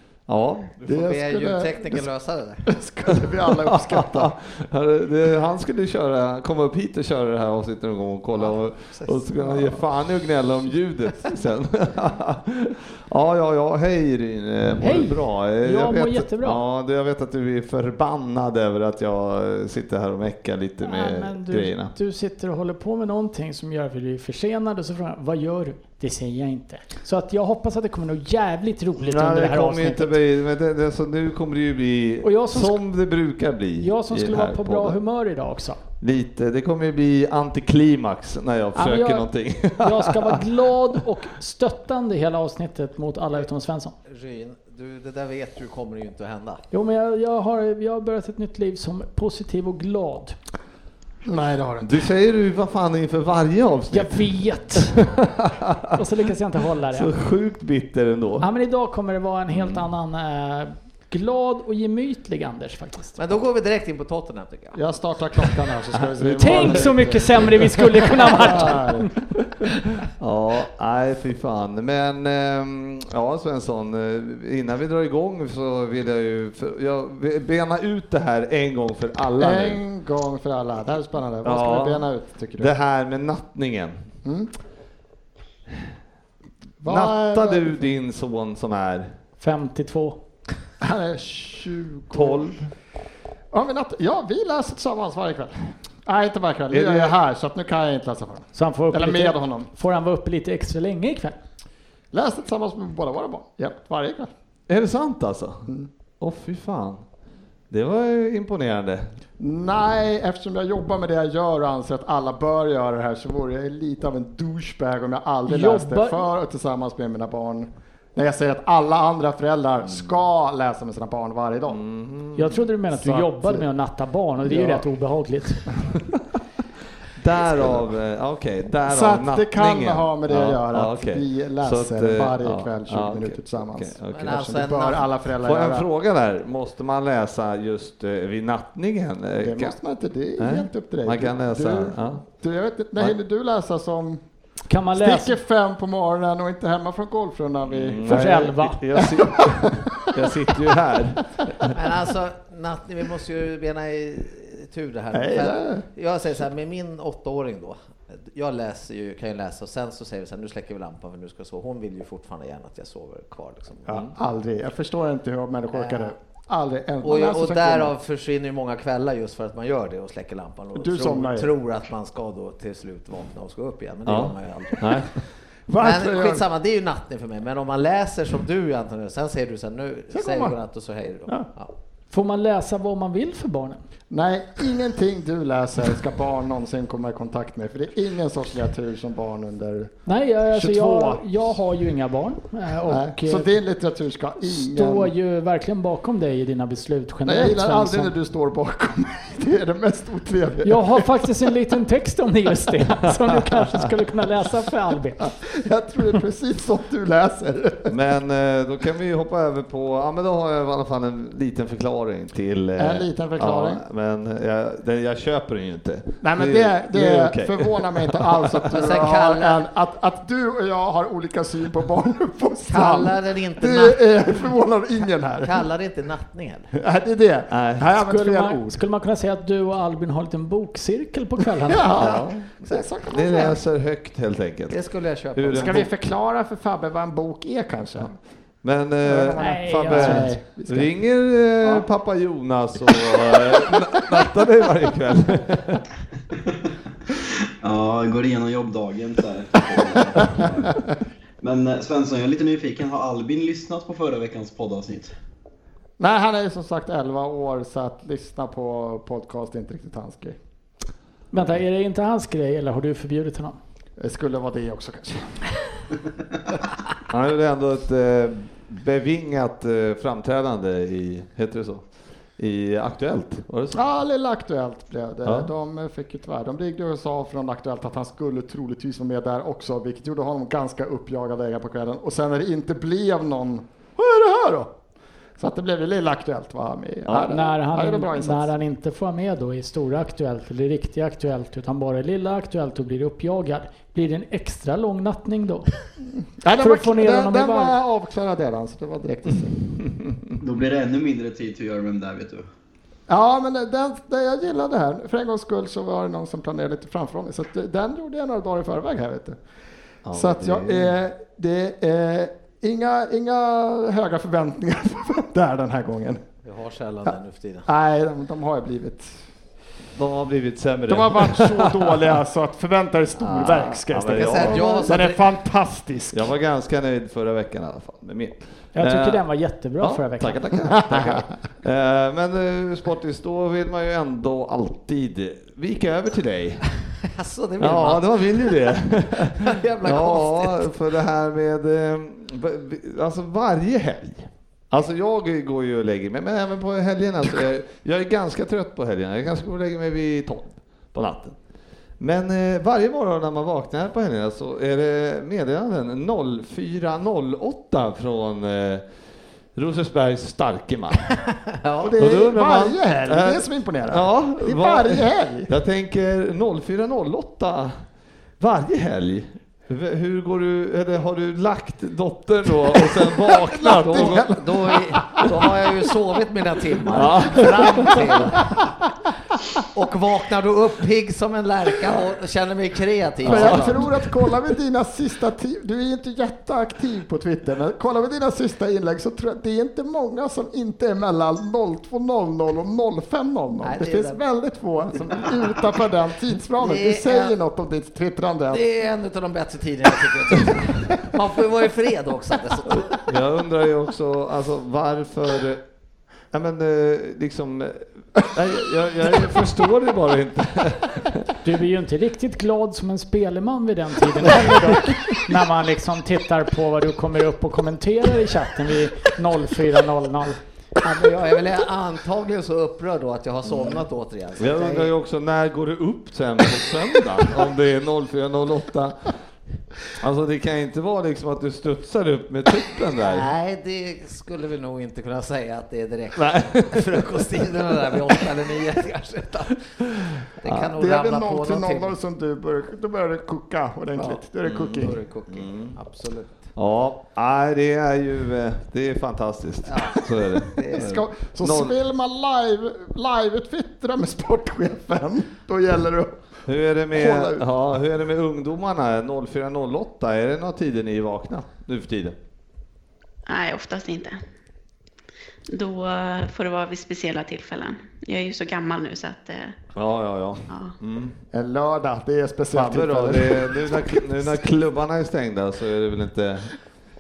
ja Du får be skulle- ljudtekniker lösa det där. skulle vi alla uppskatta. Ja, det- det- Han skulle köra, komma upp hit och köra det här avsnittet någon gång och kolla och, och så skulle han ge fan i och gnälla om ljudet sen. ja, ja, ja, hej Ryn, Eh, mår Hej. du bra? Eh, Jag mår vet, jättebra. Ja, det- jag vet att du är förbannad över att jag eh, sitter här och meckar lite med men du, grejerna. du sitter och håller på med någonting som gör att vi blir försenade och så frågar jag, vad gör du? Det säger jag inte. Så att jag hoppas att det kommer något jävligt roligt Nej, under det här det kommer ju avsnittet. inte bli, men det, det, så nu kommer det ju bli Och jag som, som det brukar bli. Jag som i skulle den vara här på bra podden. humör idag också. Lite, det kommer ju bli antiklimax när jag Ja, men försöker jag- någonting. Jag ska vara glad och stöttande hela avsnittet mot alla utom Svensson. Ryn, du, det där vet du kommer ju inte att hända. Jo, men jag, jag, har, jag har börjat ett nytt liv som positiv och glad. Nej, det har du inte. Du säger ju vad fan inför varje avsnitt. Jag vet! och så lyckas jag inte hålla det. Så sjukt bitter ändå. Ja, men idag kommer det vara en helt Mm. annan eh, glad och gemytlig Anders faktiskt. Men då går vi direkt in på Tottenham tycker jag. Jag startar klockan här så ska vi se. hur Tänk många- så mycket sämre vi skulle kunna varit! Här. Ja, nej fy fan. Men ehm, ja Svensson, eh, innan vi drar igång så vill jag ju för, jag vill bena ut det här en gång för alla Eh. nu. En gång för alla. Det här är spännande. Vad ska Ja. vi bena ut tycker du? Det här med nattningen. Mm? Vad är- Nattar du din son som är 52. Han är 20. 12? Mm. Ja, men natt... ja, vi läser tillsammans varje kväll. Nej, inte varje kväll. Nu Är är det- jag här så att nu kan jag inte läsa för honom. Så han får, upp Eller lite, med honom. får han vara uppe lite extra länge ikväll. Läser tillsammans med båda våra barn. Jämt, varje kväll. Är det sant alltså? Åh Mm. fy fan. Det var ju imponerande. Nej, eftersom jag jobbar med det jag gör och anser att alla bör göra det här så vore jag lite av en douchebag om jag aldrig Jobbar- läste för och tillsammans med mina barn. När jag säger att alla andra Mm. föräldrar ska läsa med sina barn varje dag. Jag trodde du menade att du Mm. Så att- jobbade med att natta barn och det är ju Ja. rätt obehagligt. Därav, eh, okej, därav Så att det kan nattningen. ha med det att göra, att okej. vi läser Så eh, varje kväll 20 okej, minuter tillsammans. okej, okej. Men alltså Eftersom det en bör natt- alla föräldrar Får jag en göra. fråga där? Måste man läsa just eh, vid nattningen? Eh, Det kan- måste man inte, det är Nej. helt upp till dig. Man kan läsa, Du, ja. du, jag vet inte, när hinner du läsa som Kan man läsa? sticker fem på morgonen och inte hemma från golfrundan vid Först Nej, elva. Jag, jag, sit- jag sitter ju här. Men alltså, natt, vi måste ju bena i, tur det här. Nej, Men jag säger så här, med min åttaåring då. Jag läser ju, kan ju läsa och sen så säger vi så här, nu släcker vi lampan för nu ska jag sova. Hon vill ju fortfarande gärna att jag sover kvar liksom. Ja, aldrig. Jag förstår inte hur människor orkar det. Aldrig. En, man läser Och, och sen därav försvinner ju många kvällar just för att man gör det och släcker lampan och Du somnar tror, ju. tror att man ska då till slut vakna och ska upp igen. Men det Ja. gör man ju aldrig. Nej. kommer- Varför Men gör- skitsamma, det är ju nattning för mig. Men om man läser som du Anton, sen säger du så här, nu Sen säger kommer. du godnatt och så hej då. Ja. Ja. Får man läsa vad man vill för barnen? Nej, ingenting du läser ska barn någonsin komma i kontakt med. För det är ingen sorts litteratur som barn under... Nej, jag, alltså 22. jag, jag har ju inga barn eh, och Nej. Så eh, din litteratur ska ingen... står ju verkligen bakom dig i dina beslut Nej, jag generellt gillar aldrig när Svensson. du står bakom mig. Det är det mest otrevliga. Jag har faktiskt en liten text om det just det, som du kanske skulle kunna läsa för Albin. Jag tror det är precis som du läser. Men eh, då kan vi ju hoppa över på, ja men då har jag i alla fall en liten förklaring till... eh, En liten förklaring. Ja, men jag, den, jag köper den ju inte. Nej men det, det, okej. förvånar mig inte alls att du, Och sen har kallar- en, att, att du och jag har olika syn på barnuppfostran. Kallar den inte natt- Det är, förvånar ingen här. Kallar det inte nattning heller. Nej, det är det. Nej. Här har jag använt Skulle fel man, ord. skulle man kunna säga att du och Albin har en liten bokcirkel på kvällarna? Ja, så- så kan man Ni säga. läser högt helt Det enkelt. skulle jag köpa. Hur- Ska vi förklara för Fabbe vad en bok är kanske? Men Nej, eh, jag Fabbe, Nej, vi ska- ringer eh, pappa Jonas och eh, na- nattar dig varje kväll? Ja, jag går igenom jobbdagen så här. Men eh, Svensson, jag är lite nyfiken. Har Albin lyssnat på förra veckans poddavsnitt? Nej, han är ju som sagt 11 år så att lyssna på podcast är inte riktigt hans grej. Vänta, är det inte hans grej eller har du förbjudit honom? Det skulle vara det också kanske. Han gjorde ändå ett eh, bevingat eh, framträdande i, heter det så? I Aktuellt, var det så? Ja, Lilla Aktuellt blev det. Ja. De fick ju tyvärr, de ringde och sa från Aktuellt att han skulle troligtvis vara med där också, vilket gjorde honom ganska uppjagad ägare på kvällen. Och sen när det inte blev någon, vad är det här då? Så att det blev ju Lilla Aktuellt var han med i. Här- när, här är han, det bra insats. när han inte får vara med då i Stora Aktuellt eller Riktiga Aktuellt utan bara i Lilla Aktuellt och blir uppjagad. Blir det en extra lång nattning då? Nej, den för var, att få ner den, honom i den varv. var avklarad redan, så det var direkt i säng. Mm. Då blir det ännu mindre tid till att göra vem där, vet du. Ja, men den, den, jag gillade det här. För en gångs skull så var det någon som planerade lite framförhållning, så att eh, den gjorde jag några dagar i förväg här vet du. Ja, Så att jag det- är, det är inga, inga höga förväntningar där den här gången. Vi har sällan det nu för tiden. Nej, de, de har ju blivit. De har blivit sämre. De har varit så dåliga så att förvänta er storverk ska Ja, jag men säga. jag- säga att jag har Den satt är re- fantastisk. Jag var ganska nöjd förra veckan i alla fall med min. Jag tycker Eh, den var jättebra förra veckan. Tackar, tackar. tackar. Eh, men eh, Sportis, då vill man ju ändå alltid vika över till dig. Alltså, det vill Ja, man. det var vill ju det. Jävla ja, konstigt. för det här med, eh, b- b- alltså varje helg. Alltså jag går ju och lägger mig, men även på helgerna. Så jag, jag är ganska trött på helgerna. Jag kanske går och lägger mig vid tolv på natten. Men eh, varje morgon när man vaknar på helgerna så är det meddelanden 0408 från eh, Rosersbergs starke man. Och det Och då är undrar man- varje helg, det är det som imponerar. det är varje helg. Jag tänker 0408 varje helg. V- Hur går du, eller har du lagt dottern då och sen vaknat? Då, och, då, är- då har jag ju sovit mina timmar Ja. fram till. Och vaknar då upp pigg som en lärka och känner mig kreativ. Men jag såklart. tror att kolla med dina sista, ti- du är ju inte jätteaktiv på Twitter, men kolla med dina sista inlägg så tror jag att det är inte många som inte är mellan 02.00 och 05.00. Nej, det det är finns det. väldigt få som är utanför den tidsramen. Det Det säger är- något om ditt twittrande. Det är en av de bättre tiderna jag tycker. jag. Man får ju vara i fred också dessutom. jag undrar ju också alltså, varför... eh, Nej men eh, liksom... eh, Nej, jag, jag, jag förstår det bara inte. Du är ju inte riktigt glad som en spelman vid den tiden heller dock, När man liksom tittar på vad du kommer upp och kommenterar i chatten vid 04.00. Ja, men Jag är väl antagligen så upprörd då att jag har somnat återigen. Så Jag att jag undrar ju är- också när går du upp sen på söndag? Om det är 0408 Alltså det kan ju inte vara liksom att du studsar upp med tuppen där. Nej, det skulle vi nog inte kunna säga att det är direkt frukosttiderna där vid åtta eller nio kanske. utan Det kan nog Det är väl ramla någon på till någonting. Mm, nollor som du börjar, då börjar det koka ordentligt. Då är det cooking. Då är det cooking. Absolut. Ja, nej, det är ju eh, det är fantastiskt. Så är det. Det är- Ska, så Noll. vill man live, live-twittra med sportchefen, då gäller det att- Hur är det Hålla med, ut. ja, hur är det med ungdomarna 0408? Är det några tider ni är vakna nu för tiden? Nej, oftast inte. Då eh, får det vara vid speciella tillfällen. Jag är ju så gammal nu så att eh, Ja, ja, ja. ja. En lördag, det är speciellt Fabbe då, tillfälle. det är, nu, när, nu när klubbarna är stängda så är det väl inte...